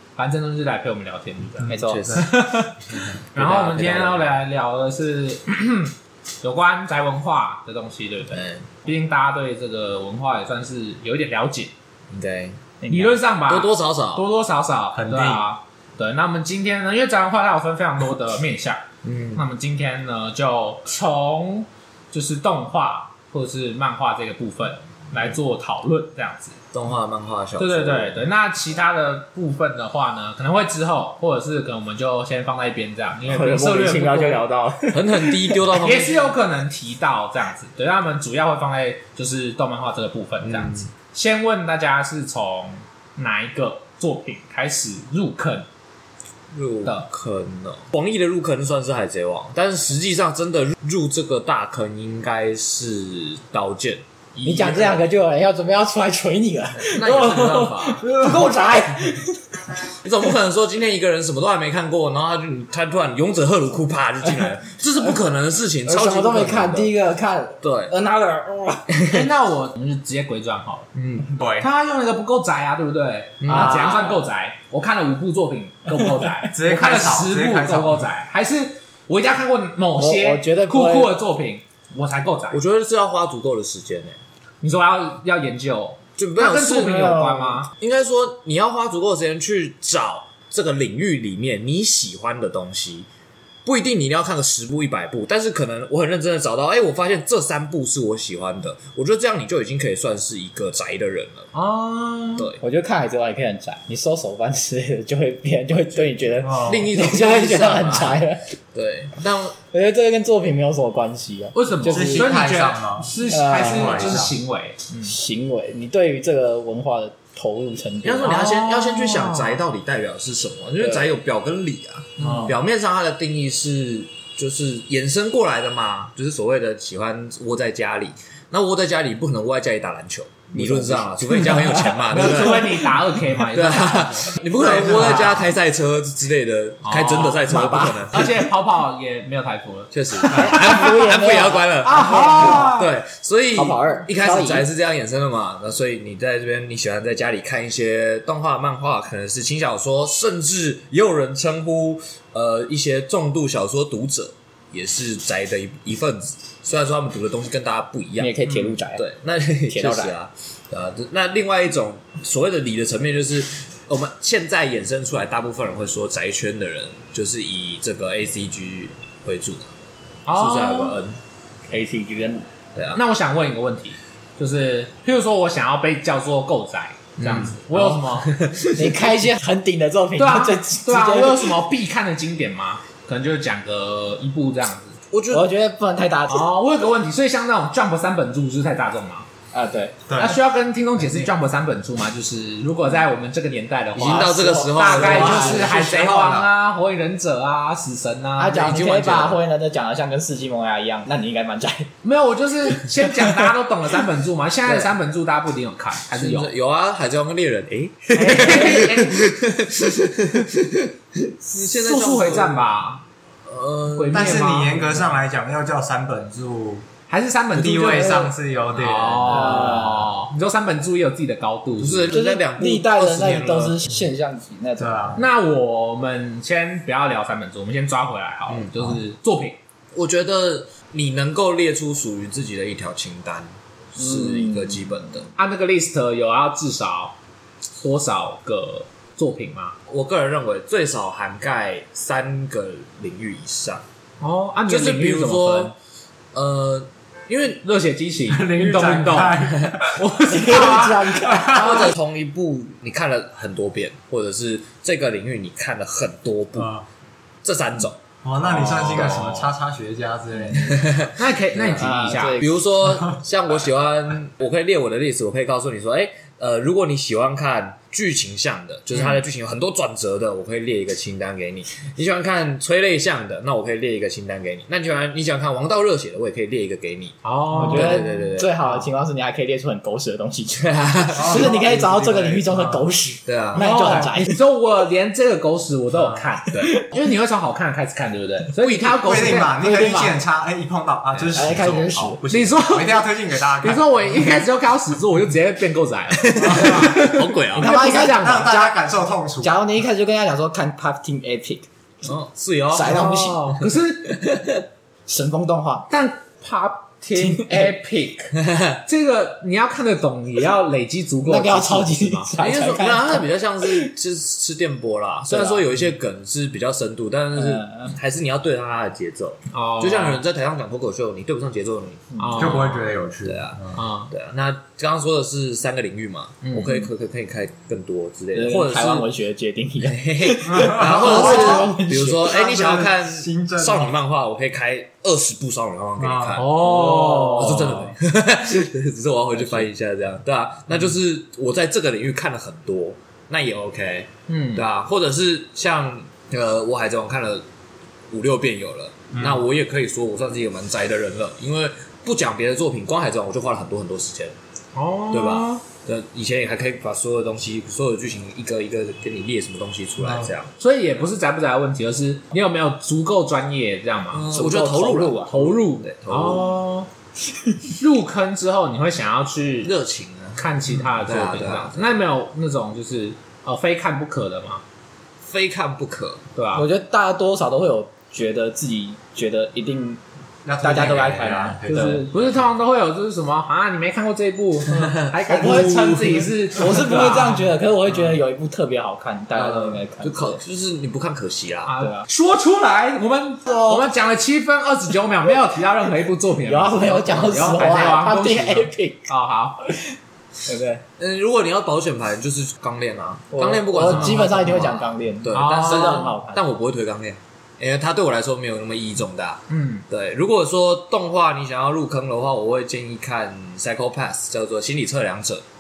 反正都是来陪我们聊天的。没错确，实， 然后我们今天要来聊的是 有关宅文化的东西，对不对？嗯，毕竟大家对这个文化也算是有一点了解，应该理论上啊吧，多多少少，多多少少，肯定对啊。对，那我们今天呢，因为宅文化它有分非常多的面向，嗯，那么今天呢，就从就是动画或者是漫画这个部分来做讨论，这样子。动画、漫画、小说，对对对对，那其他的部分的话呢，可能会之后，或者是可能我们就先放在一边这样， 因为可或者能莫策名略其不妙就够聊到，狠狠低丢到旁也边，是有可能提到这样子。对，那我们主要会放在就是动漫画这个部分这样嗯子。先问大家是从哪一个作品开始入坑？入坑 哦。广义的入坑算是海贼王，但是实际上真的入入这个大坑应该是刀剑，你讲这两个就有人要准备要出来锤你了， 那也是没办法。不够宅，你总不可能说今天一个人什么都还没看过，然后他就他突然勇者赫鲁库啪就进 来了，这是不可能的事情，超级呃什么都没看，第一一个看对， Another，哇， 哎那我我们就直接鬼转好了。嗯，对，他用了一个不够宅啊，对不对？啊，怎样算够宅？我看了五部作品够不够 宅？直接我看开了扫十直接部开够扫不够宅？还是我一定要看过某些我我觉得不酷会酷的作品，我才够宅我？觉得是要花足够的时间呢、欸你说我要要研究，就没那有跟是作品有关吗？应该说你要花足够的时间去找这个领域里面你喜欢的东西，不一定你一定要看个十部一百部，但是可能我很认真的找到，哎、我发现这三部是我喜欢的，我觉得这样你就已经可以算是一个宅的人了。哦，对，我觉得看海贼王也可以很宅，你收手办之类的，就会别人就会对你觉得，哦另一你种就会觉得很啊宅。宅了。啊对，但我觉得这个跟作品没有什么关系啊，为什么？就所是以你觉心态上得吗是呃还是行为就是上行为？嗯，行为，你对于这个文化的投入程度应啊该，说你要先、哦要先去想宅到底代表是什么，因为宅有表跟里啊。嗯表面上它的定义是就是衍生过来的嘛，就是所谓的喜欢窝在家里。那窝在家里不可能窝在家里打篮球，理论上啊，除非你家很有钱 嘛，对不哦除对？非你打二 K 嘛，也对是啊，你不可能窝在家开赛车之类的，开真的赛车不可能。哦而且跑跑也没有台服了。确实，安福服也没有安福也要关了啊好对，所以逃跑二一开漂始移宅是这样衍生的嘛，那所以你在这边你喜欢在家里看一些动画、漫画，可能是轻小说，甚至也有人称呼呃一些重度小说读者也是宅的一一份子，虽然说他们读的东西跟大家不一样你也，可以铁路宅， 嗯啊对， 那确道实啊，啊，这那另外一种所谓的理的层面，就是我们现在衍生出来，大部分人会说宅圈的人就是以这个 A C G 为主，是不是还有哦，个 N？ ，A C G 跟对啊，那我想问一个问题，就是譬如说我想要被叫做够宅这样子，我有什 么？你开一些很顶的作品，对啊，就直对啊，接我有什么必看的经典吗？可能就讲个一部这样子。我觉我得觉得不能太大哦，我有个问题，所以像那种 Jump 三本柱就是太大众嘛？啊，对，那对，需要跟听众解释 Jump 三本柱吗？就是如果在我们这个年代的话，已经到这个时候大了，概就是哇哦海贼王，啊、火影忍者啊、死神啊。他讲已你经可以完结把了火影忍者讲的像跟世纪萌芽一样，那你应该蛮宅。没有，我就是先讲大家都懂了三本柱嘛。现在的对三本柱大家不一定有看，还 是有。有啊，海贼王跟猎人，诶， 现在速速回战吧，呃，鬼灭吗但是你严格上来讲，要叫三本柱还是三本柱地就位上是有点，哦。你说三本柱也有自己的高度，不是就人家是两部历代的20那年个都是了现象级那对 种， 啊，那我们先不要聊三本柱，我们先抓回来好了，嗯就是作品。我觉得你能够列出属于自己的一条清单，是一个基本的。按那个 list 有要至少多少个作品吗？我个人认为最少涵盖三个领域以上，哦，按、啊、你就的是领比域如怎么分说？，呃，因为热血激情、领域运动、运动，展我可以这样看。或者同一部你看了很多遍，或者是这个领域你看了很多部， 嗯这三种。哦，那你算是一个什么叉叉学家之类的？那你可以，那你举例一啊下。对比如说，像我喜欢，我可以列我的例子，我可以告诉你说，哎、呃，如果你喜欢看剧情向的，就是它的剧情有很多转折的，我可以列一个清单给你。你喜欢看催泪向的，那我可以列一个清单给你。那你喜欢你喜欢看王道热血的，我也可以列一个给你。哦我觉对对对得对最好的情况是你还可以列出很狗屎的 东西，哦就是你可以找到这个领域哦中的狗屎，哦对啊，那你就很宅你。说我连这个狗屎我都有看， 对，因为你会从好看的开始看，对不对？所以你看到狗不一屎定吧？片你可能运气很差，哎，一碰到啊，这是哎屎看座真实好不行你说我一定要推荐给大家看。你说我一开始就看到屎之后，我就直接变狗仔了，好鬼啊！他妈一开始让讲，大假家感受痛楚，假如你一开始就跟他讲说看 p a p t i n g Epic 哦，是哦，宅到不行，哦可是神风动画，但 Pop Team Epic 这个你要看得懂，也要累积足够的知那个识，要超级是吗宅应该 哦才说，没有，看得它懂。比较像是就是吃电波啦。虽然说有一些梗是比较深度，但是嗯还是你要对它的节奏。哦，就像有人在台上讲脱口秀，你对不上节奏，你哦就不会觉得有趣。对啊， 啊，对啊。那刚刚说的是三个领域嘛，嗯我可以可可可以开更多之类就的，是或者台湾文是。学的决定一样，嘿嘿然后哦或者是，比如说，台哎，湾文学你想要看新政啊少女漫画，我可以开二十部少女漫画给你看。哦哦，是真的没， 只是我要回去翻译一下这样，对啊，那就是我在这个领域看了很多，那也 OK，嗯对，啊，或者是像呃，我海贼王看了五六遍有了，嗯那我也可以说我算是一个蛮宅的人了，因为不讲别的作品，光海贼王我就花了很多很多时间，哦，对吧？呃，以前也还可以把所有的东西、所有的剧情一个一个给你列什么东西出来，这样，所以也不是宅不宅的问题，而是你有没有足够专业，这样吗？嗯我觉得投入了啊，投入对投入哦，入坑之后你会想要去热情啊，看其他的作品这对啊对样啊子。那有没有那种就是呃非看不可的嘛？非看不可，对吧我？觉得大家多少都会有觉得自己觉得一定要推大荐家都给爱看啊，对就对是不是通常都会有就是什么啊？你没看过这一部， 嗯还敢我不会称自己是？我是不会这样觉得，可是我会觉得有一部特别好看，大家都应该看。呃就可就是你不看可惜啦，对啊说出来，我们哦我们讲了七分二十九秒，没有提到任何一部作品。有啊，没有讲到实有 话海贼啊，王他恭定喜 Epic，哦，好，对不对？嗯，如果你要保险牌，就是钢链啊，钢链不管我是基本上一定会讲钢链，对，哦但是、很好看但我不会推钢链，因为它对我来说没有那么意义重大。嗯，对，如果说动画你想要入坑的话，我会建议看《Psycho Pass》，叫做《心理测量者》。